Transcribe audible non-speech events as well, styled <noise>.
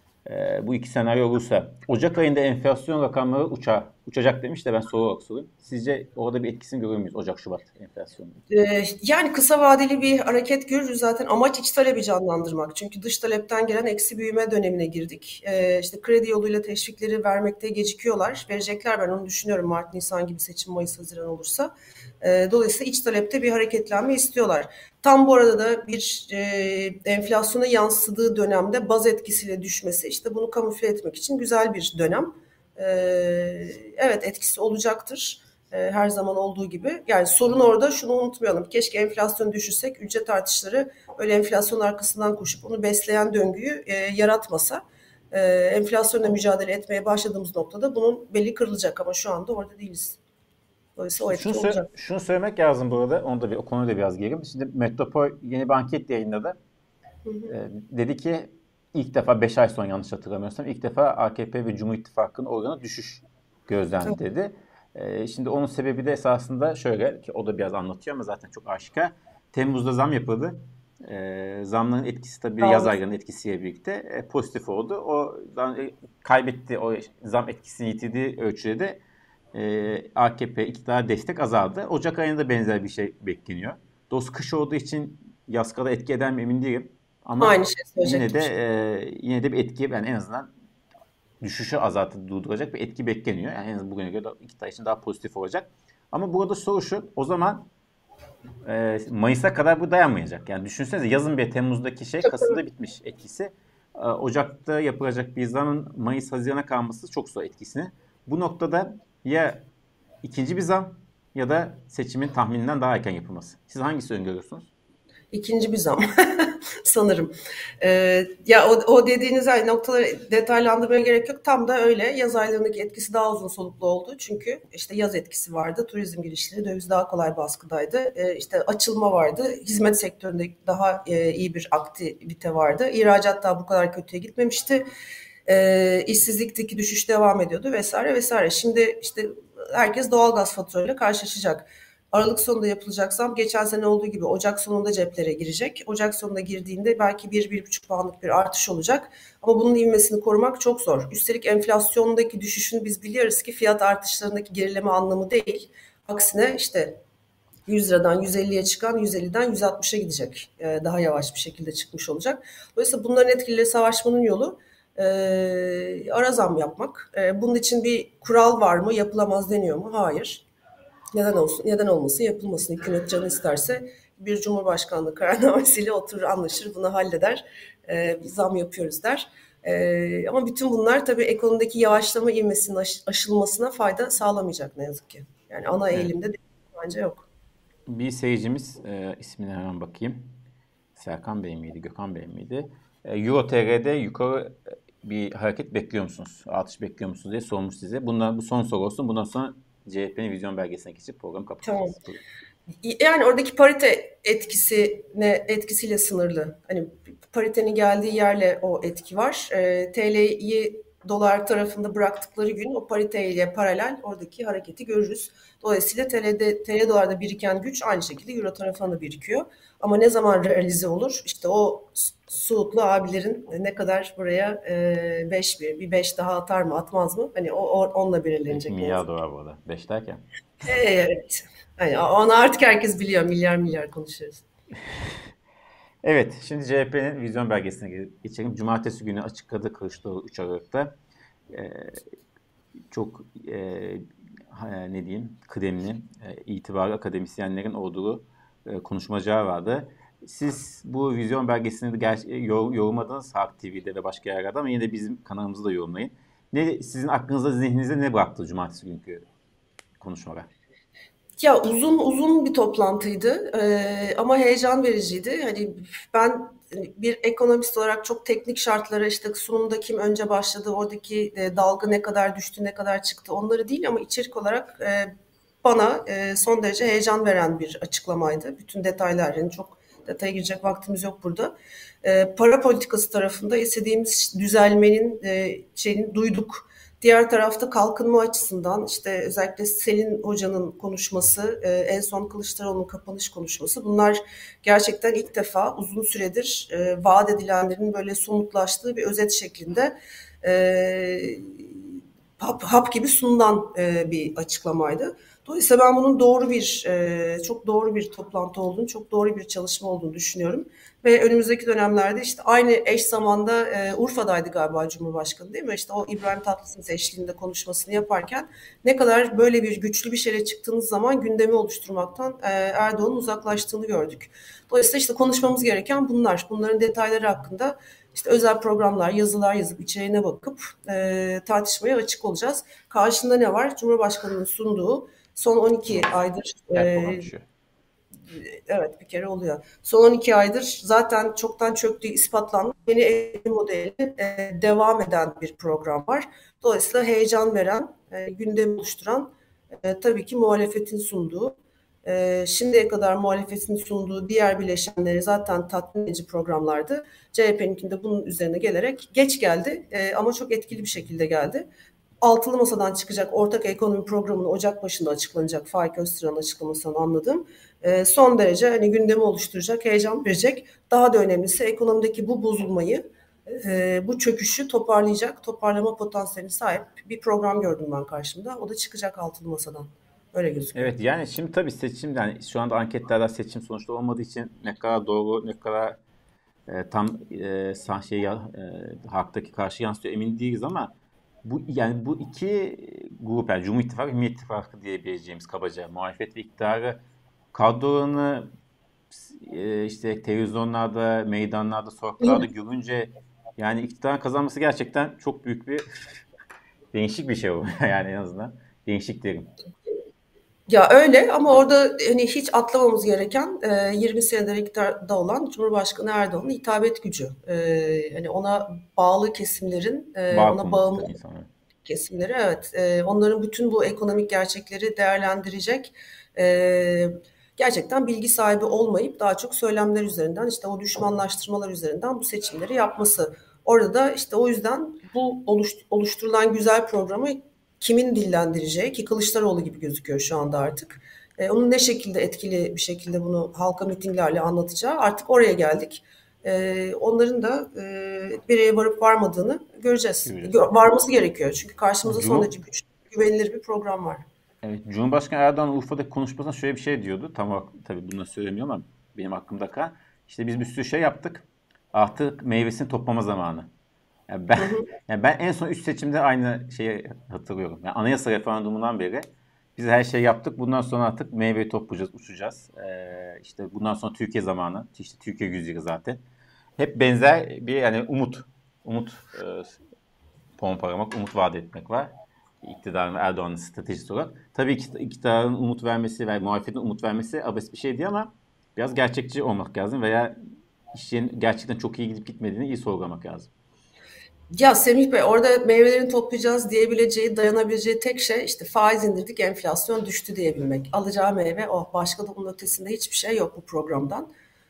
e, bu iki senaryo olursa Ocak ayında enflasyon rakamları uçar uçacak demiş de ben soru olarak sorayım. Sizce orada bir etkisini görüyor muyuz Ocak-Şubat enflasyonu? Ee, yani kısa vadeli bir hareket görürüz zaten. Amaç iç talebi canlandırmak. Çünkü dış talepten gelen eksi büyüme dönemine girdik. Ee, işte kredi yoluyla teşvikleri vermekte gecikiyorlar. Verecekler ben onu düşünüyorum Mart, Nisan gibi seçim Mayıs, Haziran olursa. Ee, dolayısıyla iç talepte bir hareketlenme istiyorlar. Tam bu arada da bir e, enflasyona yansıdığı dönemde baz etkisiyle düşmesi işte bunu kamufle etmek için güzel bir dönem. Ee, evet etkisi olacaktır e, her zaman olduğu gibi. Yani sorun orada şunu unutmayalım. Keşke enflasyon düşürsek ücret artışları öyle enflasyon arkasından koşup onu besleyen döngüyü e, yaratmasa. E, enflasyonla mücadele etmeye başladığımız noktada bunun belli kırılacak ama şu anda orada değiliz. Dolayısıyla o şunu, olacak. Şunu söylemek lazım burada. Onu da bir, o konuda da biraz girelim. Şimdi Metropol yeni bir anket yayınladı. Hı hı. E, dedi ki ilk defa 5 ay sonra yanlış hatırlamıyorsam ilk defa AKP ve Cumhur İttifakı'nın oranı düşüş gözlendi dedi. E, şimdi onun sebebi de esasında şöyle ki o da biraz anlatıyor ama zaten çok aşikar. Temmuz'da zam yapıldı. E, zamların etkisi tabii tamam. yaz aylarının etkisiyle birlikte e, pozitif oldu. O e, kaybetti o zam etkisini yitirdiği ölçüde de e, AKP iktidara destek azaldı. Ocak ayında benzer bir şey bekleniyor. Dolayısıyla kış olduğu için yaz kadar etki eder mi emin değilim. Ama Aynı şey yine de e, yine de bir etki yani en azından düşüşü azaltıp durduracak bir etki bekleniyor. Yani en azından bugüne göre iktidar için daha pozitif olacak. Ama burada soru şu. O zaman e, Mayıs'a kadar bu dayanmayacak. Yani düşünsenize yazın bir Temmuz'daki şey Kasım'da bitmiş etkisi. E, Ocak'ta yapılacak bir zamın Mayıs Haziran'a kalması çok zor etkisini. Bu noktada ya ikinci bir zam ya da seçimin tahmininden daha erken yapılması. Siz hangisi öngörüyorsunuz? İkinci bir zam <laughs> sanırım. Ee, ya o, o dediğiniz ay noktaları detaylandırmaya gerek yok. Tam da öyle. Yaz aylarındaki etkisi daha uzun soluklu oldu. Çünkü işte yaz etkisi vardı. Turizm girişleri döviz daha kolay baskıdaydı. Ee, işte açılma vardı. Hizmet sektöründe daha e, iyi bir aktivite vardı. İhracat daha bu kadar kötüye gitmemişti. Ee, işsizlikteki düşüş devam ediyordu vesaire vesaire. Şimdi işte herkes doğalgaz faturalarıyla karşılaşacak. Aralık sonunda yapılacak zam geçen sene olduğu gibi Ocak sonunda ceplere girecek. Ocak sonunda girdiğinde belki 1-1,5 puanlık bir artış olacak. Ama bunun ivmesini korumak çok zor. Üstelik enflasyondaki düşüşünü biz biliyoruz ki fiyat artışlarındaki gerileme anlamı değil. Aksine işte 100 liradan 150'ye çıkan 150'den 160'a gidecek. Ee, daha yavaş bir şekilde çıkmış olacak. Dolayısıyla bunların etkileriyle savaşmanın yolu e, ara zam yapmak. E, bunun için bir kural var mı? Yapılamaz deniyor mu? Hayır. Neden olsun, neden olmasın, yapılmasın. Hükümet canı isterse bir cumhurbaşkanlığı kararnamesiyle oturur, anlaşır, bunu halleder, e, zam yapıyoruz der. E, ama bütün bunlar tabii ekonomideki yavaşlama ivmesinin aş, aşılmasına fayda sağlamayacak ne yazık ki. Yani ana evet. eğilimde de bence yok. Bir seyircimiz, e, ismine hemen bakayım. Serkan Bey miydi, Gökhan Bey miydi? E, Euro TR'de yukarı bir hareket bekliyor musunuz? Artış bekliyor musunuz diye sormuş size. Bundan bu son soru olsun. Bundan sonra CHP'nin vizyon belgesine geçip program kapatacağız. Tamam. Yani oradaki parite etkisine etkisiyle sınırlı. Hani paritenin geldiği yerle o etki var. E, TL'yi dolar tarafında bıraktıkları gün o pariteyle paralel oradaki hareketi görürüz. Dolayısıyla TL'de, TL dolarda biriken güç aynı şekilde Euro tarafına da birikiyor. Ama ne zaman realize olur? İşte o Suudlu abilerin ne kadar buraya 5 e, bir, bir 5 daha atar mı atmaz mı? Hani o, o onunla belirlenecek. Milyar dolar bu arada. 5 derken. Evet. Hani onu artık herkes biliyor. Milyar milyar konuşuyoruz. <laughs> Evet, şimdi CHP'nin vizyon belgesine geçelim. Cumartesi günü açıkladı Kılıçdaroğlu 3 Aralık'ta. Ee, çok e, ne diyeyim kıdemli, e, itibarlı akademisyenlerin olduğu e, konuşmacağı vardı. Siz bu vizyon belgesini ger- e, yorumladınız Halk TV'de ve başka yerlerde ama yine de bizim kanalımızda da yorumlayın. Ne sizin aklınızda, zihninizde ne bıraktı cumartesi günkü konuşmada? Ya uzun uzun bir toplantıydı ee, ama heyecan vericiydi. Hani ben bir ekonomist olarak çok teknik şartlara işte sunumda kim önce başladı, oradaki dalga ne kadar düştü, ne kadar çıktı onları değil ama içerik olarak e, bana e, son derece heyecan veren bir açıklamaydı. Bütün detaylar yani çok detaya girecek vaktimiz yok burada. E, para politikası tarafında istediğimiz düzelmenin e, şeyini duyduk. Diğer tarafta kalkınma açısından işte özellikle Selin Hoca'nın konuşması, e, en son Kılıçdaroğlu'nun kapanış konuşması bunlar gerçekten ilk defa uzun süredir e, vaat edilenlerin böyle somutlaştığı bir özet şeklinde e, hap, hap gibi sunulan bir açıklamaydı. Dolayısıyla ben bunun doğru bir, çok doğru bir toplantı olduğunu, çok doğru bir çalışma olduğunu düşünüyorum. Ve önümüzdeki dönemlerde işte aynı eş zamanda e, Urfa'daydı galiba Cumhurbaşkanı değil mi? İşte o İbrahim Tatlıses eşliğinde konuşmasını yaparken ne kadar böyle bir güçlü bir şeyle çıktığınız zaman gündemi oluşturmaktan e, Erdoğan'ın uzaklaştığını gördük. Dolayısıyla işte konuşmamız gereken bunlar. Bunların detayları hakkında işte özel programlar, yazılar yazıp içeriğine bakıp e, tartışmaya açık olacağız. Karşında ne var? Cumhurbaşkanı'nın sunduğu son 12 aydır e, evet bir kere oluyor. Son 12 aydır zaten çoktan çöktüğü ispatlandı. Yeni ev modeli e, devam eden bir program var. Dolayısıyla heyecan veren, e, gündem oluşturan e, tabii ki muhalefetin sunduğu e, şimdiye kadar muhalefetin sunduğu diğer bileşenleri zaten tatmin edici programlardı. CHP'ninkinde bunun üzerine gelerek geç geldi e, ama çok etkili bir şekilde geldi. Altılı Masa'dan çıkacak ortak ekonomi programının Ocak başında açıklanacak Faik Öztürk'ün açıklamasından anladım. E, son derece hani gündemi oluşturacak, heyecan verecek. Daha da önemlisi ekonomideki bu bozulmayı, e, bu çöküşü toparlayacak, toparlama potansiyeline sahip bir program gördüm ben karşımda. O da çıkacak Altılı Masa'dan. Öyle gözüküyor. Evet yani şimdi tabii seçim yani şu anda anketlerde seçim sonuçta olmadığı için ne kadar doğru ne kadar e, tam e, şey e, haktaki karşı yansıtıyor emin değiliz ama bu yani bu iki grup yani Cumhur İttifakı Millet İttifakı diyebileceğimiz kabaca muhalefet ve iktidarı kadrolarını e, işte televizyonlarda, meydanlarda, sokaklarda görünce yani iktidarın kazanması gerçekten çok büyük bir <laughs> değişik bir şey bu. <laughs> yani en azından değişik derim. Ya öyle ama orada hani hiç atlamamız gereken e, 20 senedir iktidarda olan Cumhurbaşkanı Erdoğan'ın hitabet gücü. E, hani ona bağlı kesimlerin, e, ona bağımlı kesimleri evet. E, onların bütün bu ekonomik gerçekleri değerlendirecek e, gerçekten bilgi sahibi olmayıp daha çok söylemler üzerinden işte o düşmanlaştırmalar üzerinden bu seçimleri yapması. Orada da işte o yüzden bu oluşturulan güzel programı kimin dillendireceği ki Kılıçdaroğlu gibi gözüküyor şu anda artık. E, onun ne şekilde etkili bir şekilde bunu halka mitinglerle anlatacağı artık oraya geldik. E, onların da e, bireye varıp varmadığını göreceğiz. Evet. Varması gerekiyor çünkü karşımızda son derece güçlü, güvenilir bir program var. Evet, Cumhurbaşkanı Erdoğan Urfa'daki konuşmasında şöyle bir şey diyordu. Tam tabii bunu söylemiyorum ama benim aklımda kal. İşte biz bir sürü şey yaptık. Artık meyvesini toplama zamanı. Yani ben, <laughs> yani ben en son üç seçimde aynı şeyi hatırlıyorum. Yani anayasa referandumundan beri biz her şeyi yaptık. Bundan sonra artık meyve toplayacağız, uçacağız. Ee, işte bundan sonra Türkiye zamanı. İşte Türkiye yüzyılı zaten. Hep benzer bir yani umut. Umut e, pompalamak, umut vaat etmek var. İktidarın Erdoğan'ın stratejisi olarak. Tabii ki iktidarın umut vermesi ve muhalefetin umut vermesi abes bir şey değil ama biraz gerçekçi olmak lazım veya işin gerçekten çok iyi gidip gitmediğini iyi sorgulamak lazım. Ya Semih Bey orada meyvelerini toplayacağız diyebileceği, dayanabileceği tek şey işte faiz indirdik, enflasyon düştü diyebilmek. Alacağı meyve o. Başka da bunun ötesinde hiçbir şey yok bu programdan.